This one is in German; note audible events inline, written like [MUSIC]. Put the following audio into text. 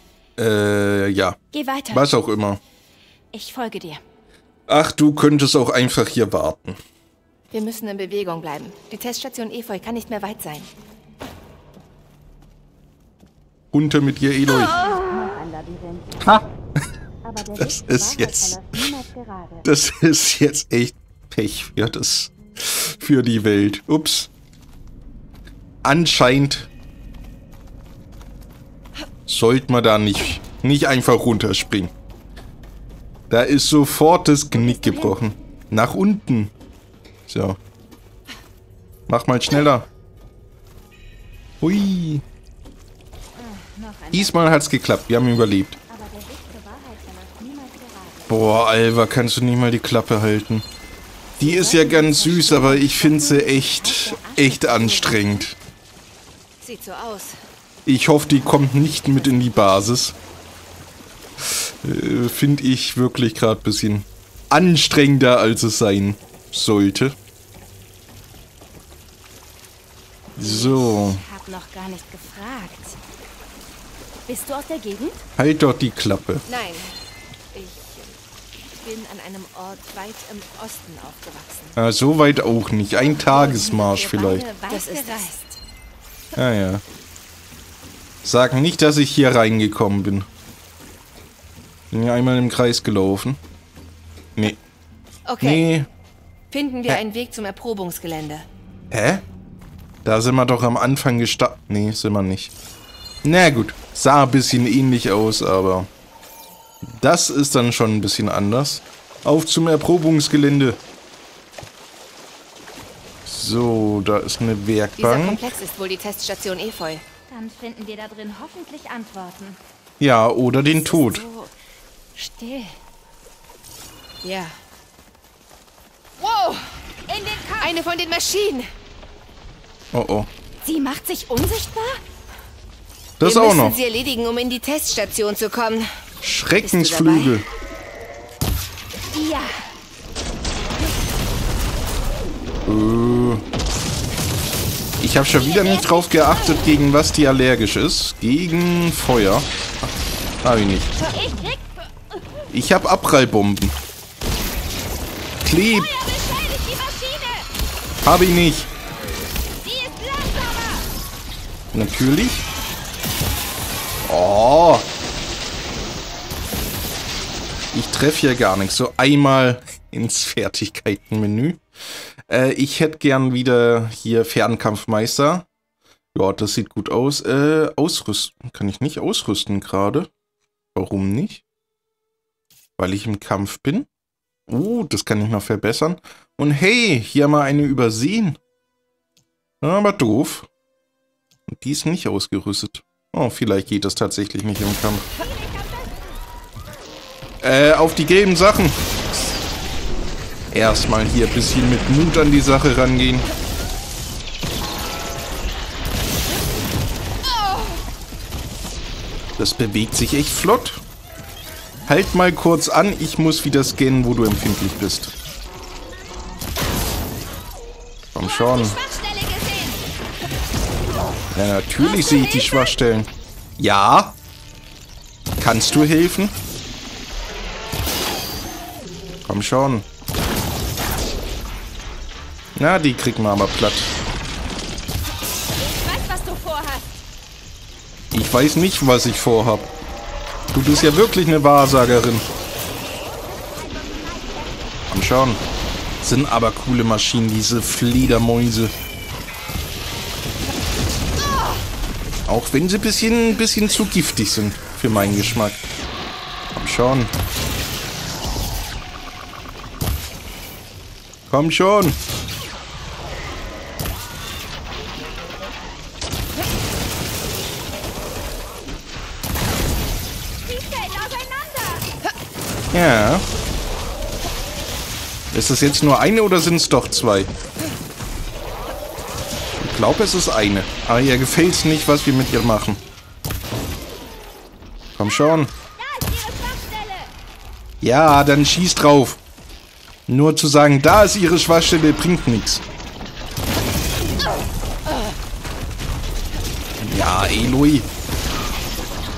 Äh, ja. Geh weiter. Was auch immer. Ich folge dir. Ach, du könntest auch einfach hier warten. Wir müssen in Bewegung bleiben. Die Teststation Efeu kann nicht mehr weit sein. Runter mit dir, Eloy. Ha! [LAUGHS] Das ist jetzt. [LAUGHS] Das ist jetzt echt Pech für das. Für die Welt. Ups. Anscheinend. Sollte man da nicht, nicht einfach runterspringen. Da ist sofort das Genick gebrochen. Nach unten. So. Mach mal schneller. Hui. Diesmal hat's geklappt. Wir haben überlebt. Boah, Alva, kannst du nicht mal die Klappe halten? Die ist ja ganz süß, aber ich finde sie echt, echt anstrengend. Sieht so aus. Ich hoffe, die kommt nicht mit in die Basis. Äh, finde ich wirklich gerade ein bisschen anstrengender, als es sein sollte. So. Ich hab noch gar nicht gefragt. Bist du aus der Gegend? Halt doch die Klappe. Nein, bin an einem Ort weit im Osten aufgewachsen. Ja, so weit auch nicht. Ein Tagesmarsch vielleicht. Das ist gereist. Ja, ja. Sag nicht, dass ich hier reingekommen bin. Bin ja einmal im Kreis gelaufen. Nee. Okay, Nee. finden wir Hä? einen Weg zum Erprobungsgelände. Hä? Da sind wir doch am Anfang gestartet. Nee, sind wir nicht. Na gut. Sah ein bisschen ähnlich aus, aber... Das ist dann schon ein bisschen anders. Auf zum Erprobungsgelände. So, da ist eine Dieser Werkbank. Komplex ist wohl die Teststation Efeu. Dann finden wir da drin hoffentlich Antworten. Ja, oder den Tod. So still. Ja. Wow! In den Kampf! Eine von den Maschinen! Oh oh. Sie macht sich unsichtbar? Das wir auch müssen noch. sie erledigen, um in die Teststation zu kommen. Schreckensflügel. Ja. Äh. Ich habe schon wieder nicht drauf geachtet, gegen was die allergisch ist. Gegen Feuer. Habe ich nicht. Ich habe Abprallbomben. Kleb. Habe ich nicht. Natürlich. Oh. Ich treffe hier gar nichts. So einmal ins Fertigkeitenmenü. Äh, ich hätte gern wieder hier Fernkampfmeister. Ja, das sieht gut aus. Äh, ausrüsten. Kann ich nicht ausrüsten gerade? Warum nicht? Weil ich im Kampf bin? Uh, das kann ich noch verbessern. Und hey, hier haben wir eine übersehen. Aber doof. Und die ist nicht ausgerüstet. Oh, vielleicht geht das tatsächlich nicht im Kampf. Äh, auf die gelben Sachen. Erstmal hier ein bisschen mit Mut an die Sache rangehen. Das bewegt sich echt flott. Halt mal kurz an, ich muss wieder scannen, wo du empfindlich bist. Komm schon. Ja, natürlich sehe ich die Schwachstellen. Ja? Kannst du helfen? Komm schon. Na, die kriegen wir aber platt. Ich weiß, was du vorhast. Ich weiß nicht, was ich vorhab. Du bist ja wirklich eine Wahrsagerin. Komm schon. Sind aber coole Maschinen, diese Fledermäuse. Auch wenn sie ein bisschen, bisschen zu giftig sind für meinen Geschmack. Komm schon. Komm schon. Ja. Ist es jetzt nur eine oder sind es doch zwei? Ich glaube, es ist eine. Aber ihr gefällt es nicht, was wir mit ihr machen. Komm schon. Ja, dann schieß drauf. Nur zu sagen, da ist ihre Schwachstelle, bringt nichts. Ja, Eloy.